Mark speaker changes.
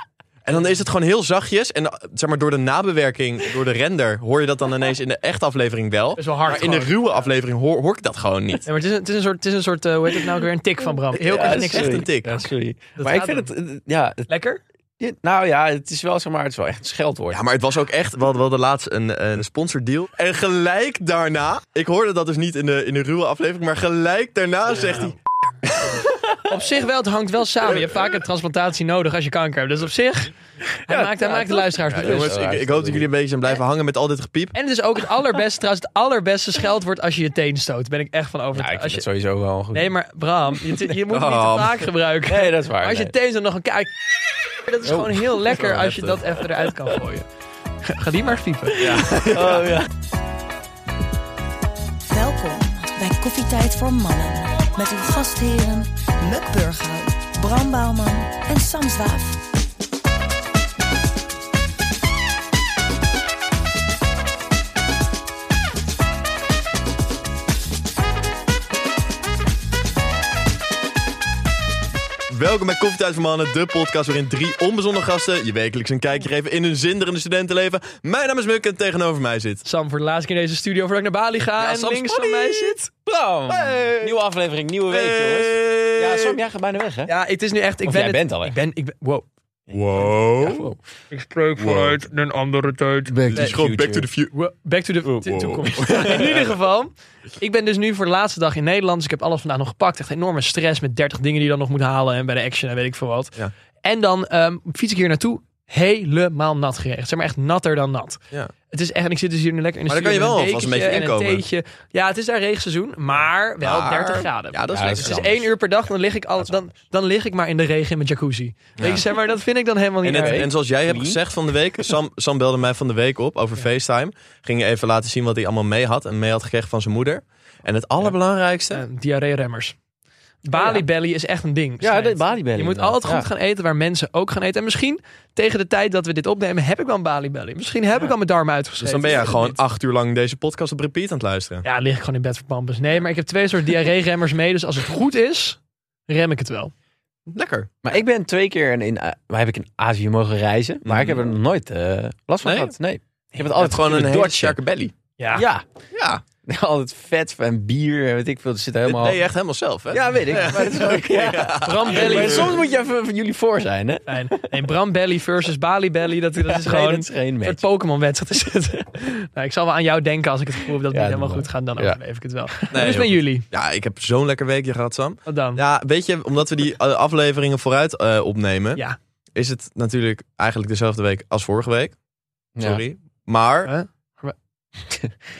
Speaker 1: En dan is het gewoon heel zachtjes. En eh, zeg maar, door de nabewerking, door de render, hoor je dat dan ineens in de echte aflevering wel.
Speaker 2: is wel hard
Speaker 1: Maar in de
Speaker 2: gewoon.
Speaker 1: ruwe aflevering hoor, hoor ik dat gewoon
Speaker 2: Nee,
Speaker 1: niet.
Speaker 2: maar het is, een, het is een soort, het is een soort eh, hoe heet het nou ook weer, een tik van Bram. Heel
Speaker 3: Ja,
Speaker 2: erg niks.
Speaker 1: echt
Speaker 3: sorry.
Speaker 1: een tik.
Speaker 3: Ja, sorry.
Speaker 2: Dat
Speaker 3: maar ik
Speaker 2: gaat
Speaker 3: vind het, eh, ja, het-
Speaker 2: Lekker?
Speaker 3: je- nou ja, het is wel zeg maar, het is wel echt een scheldwoord.
Speaker 1: Ja, maar het was ook echt, we hadden, we hadden laatst een, een sponsordeal. En gelijk daarna, ik hoorde dat dus niet in de, in de ruwe aflevering, maar gelijk daarna zegt hij...
Speaker 2: Op zich wel, het hangt wel samen. Je hebt vaak een transplantatie nodig als je kanker hebt. Dus op zich, hij maakt, hij
Speaker 3: ja,
Speaker 2: maakt de
Speaker 3: toch?
Speaker 2: luisteraars
Speaker 1: Ja,
Speaker 2: bewust.
Speaker 1: jongens, ik, ik hoop dat jullie een beetje zijn blijven hangen met al dit gepiep.
Speaker 2: En het is ook het allerbeste, trouwens, het allerbeste scheldwoord als je je teen stoot. Daar ben ik echt van
Speaker 3: Ja, ik
Speaker 2: overtuigd.
Speaker 3: vind
Speaker 2: Als
Speaker 3: het
Speaker 2: je-
Speaker 3: sowieso wel een goed.
Speaker 2: nee, maar Bram, je, te- je moet het niet te
Speaker 1: Bram.
Speaker 2: vaak gebruiken.
Speaker 3: Nee, dat is waar.
Speaker 2: als je
Speaker 3: nee. Oh.
Speaker 2: teen stoot, nog een kijk. Dat is gewoon heel lekker
Speaker 1: wel
Speaker 2: als je dat
Speaker 1: heftig.
Speaker 2: even eruit kan gooien. Ga ga die maar piepen.
Speaker 3: Oh, ja.
Speaker 4: Welkom bij Koffietijd voor Mannen. Met uw gastheren Muk Burghuis, Bram Bouwman en Sam Zwaaf.
Speaker 1: Welkom bij Koffietijd voor Mannen, de podcast waarin drie onbezonnen gasten je wekelijks een kijkje geven in hun zinderende studentenleven. Mijn naam is Muk en tegenover mij zit...
Speaker 2: Sam, voor de laatste keer in deze studio voordat ik naar Bali ga.
Speaker 3: Ja,
Speaker 2: en
Speaker 3: Sam
Speaker 2: links
Speaker 3: Spotty.
Speaker 2: van mij zit...
Speaker 3: Bram!
Speaker 1: Hey.
Speaker 3: Nieuwe aflevering, nieuwe week, jongens.
Speaker 1: Hey.
Speaker 3: Ja, Sam, jij gaat bijna weg, hè?
Speaker 2: Ja, het is nu echt... Ik
Speaker 3: Of
Speaker 2: ben
Speaker 3: jij
Speaker 2: het-
Speaker 3: bent al weg.
Speaker 2: Ik ben... Ik ben wow.
Speaker 1: Wow.
Speaker 2: Ik spreek
Speaker 1: vanuit
Speaker 2: een andere tijd.
Speaker 1: Het is gewoon back to the future.
Speaker 2: Wa- Back to the
Speaker 1: Oh,
Speaker 2: to-
Speaker 1: wow.
Speaker 2: toekomst. Nou, In ieder geval, ik ben dus nu voor de laatste dag in Nederland. Dus ik heb alles vandaag nog gepakt. Echt enorme stress met 30 dingen die je dan nog moet halen. En bij de action en weet ik veel wat.
Speaker 1: Ja.
Speaker 2: En dan ehm, fiets ik hier naartoe. Helemaal nat geregend. Zeg maar echt natter dan nat.
Speaker 1: Ja.
Speaker 2: Het is echt, en ik zit dus hier nu lekker in de
Speaker 1: Maar dan kan
Speaker 2: studio
Speaker 1: je
Speaker 2: met
Speaker 1: wel alvast een
Speaker 2: dekentje
Speaker 1: beetje
Speaker 2: en
Speaker 1: inkomen.
Speaker 2: theetje. Ja, het is daar regenseizoen, maar wel
Speaker 1: Maar-
Speaker 2: 30 graden.
Speaker 1: Ja, dat is
Speaker 3: Ja,
Speaker 1: lekker.
Speaker 3: het
Speaker 2: dus
Speaker 3: is
Speaker 2: één uur per dag, dan lig ik, al, dan, dan lig ik maar in de regen in mijn jacuzzi. Weet je, zeg maar, dat vind ik dan helemaal niet
Speaker 1: En, het-
Speaker 2: erg.
Speaker 1: en zoals jij hebt
Speaker 3: Wie?
Speaker 1: gezegd van de week, Sam, Sam belde mij van de week op over FaceTime. Ging je even laten zien wat hij allemaal mee had en mee had gekregen van zijn moeder. En het allerbelangrijkste,
Speaker 2: Eh, diarree-remmers. Bali
Speaker 3: Ehm, Oh ja.
Speaker 2: belly is echt een ding.
Speaker 3: Ja,
Speaker 2: schijnt.
Speaker 3: de balibelly.
Speaker 2: Je moet altijd goed gaan eten waar mensen ook gaan eten. En misschien tegen de tijd dat we dit opnemen heb ik wel een Bali belly. Misschien heb ik al mijn darmen
Speaker 1: dus
Speaker 2: uitgeschreven.
Speaker 1: dan ben jij
Speaker 2: Ik weet
Speaker 1: gewoon
Speaker 2: het
Speaker 1: acht uur lang deze podcast op repeat aan het luisteren.
Speaker 2: niet. Ja, lig ik gewoon in bed voor pampers. Nee, maar ik heb twee soort diarree-remmers mee. Dus als het goed is, rem ik het wel.
Speaker 1: Lekker.
Speaker 3: Maar ik ben twee keer in, in, eh, waar heb ik in Azië mogen reizen, maar ik heb er nog nooit eh, last van
Speaker 1: Nee?
Speaker 3: gehad. Nee. Ik heb het
Speaker 1: Je hebt
Speaker 3: altijd
Speaker 1: gewoon een hele
Speaker 3: dortje.
Speaker 1: sterke belly.
Speaker 2: Ja.
Speaker 3: Ja,
Speaker 1: Ja,
Speaker 3: altijd vet en bier en weet ik veel. Het zit er
Speaker 1: dit
Speaker 3: helemaal...
Speaker 1: ben je echt helemaal zelf, hè?
Speaker 3: Ja, weet ik. Maar het is ook- ja.
Speaker 2: Bram
Speaker 3: Maar
Speaker 2: belly.
Speaker 3: soms moet je even van jullie voor zijn, hè?
Speaker 2: Fijn. Nee, Bram belly versus Bali belly. Dat, dat is
Speaker 3: Nee,
Speaker 2: gewoon
Speaker 3: dat is geen
Speaker 2: een
Speaker 3: match.
Speaker 2: Pokémon-wedstrijd is het. nou, ik zal wel aan jou denken als ik het gevoel heb dat het
Speaker 3: Ja,
Speaker 2: niet helemaal
Speaker 3: doe
Speaker 2: goed gaat. Dan
Speaker 3: Ja.
Speaker 2: overleef ik het wel.
Speaker 1: heel
Speaker 2: dus met
Speaker 1: goed.
Speaker 2: jullie.
Speaker 1: Ja, ik heb zo'n lekker weekje gehad, Sam.
Speaker 2: Wat dan?
Speaker 1: Ja, weet je, omdat we die eh, afleveringen vooruit eh, opnemen,
Speaker 2: Ja.
Speaker 1: is het natuurlijk eigenlijk dezelfde week als vorige week. Sorry. Maar,
Speaker 2: Huh?
Speaker 3: Ja.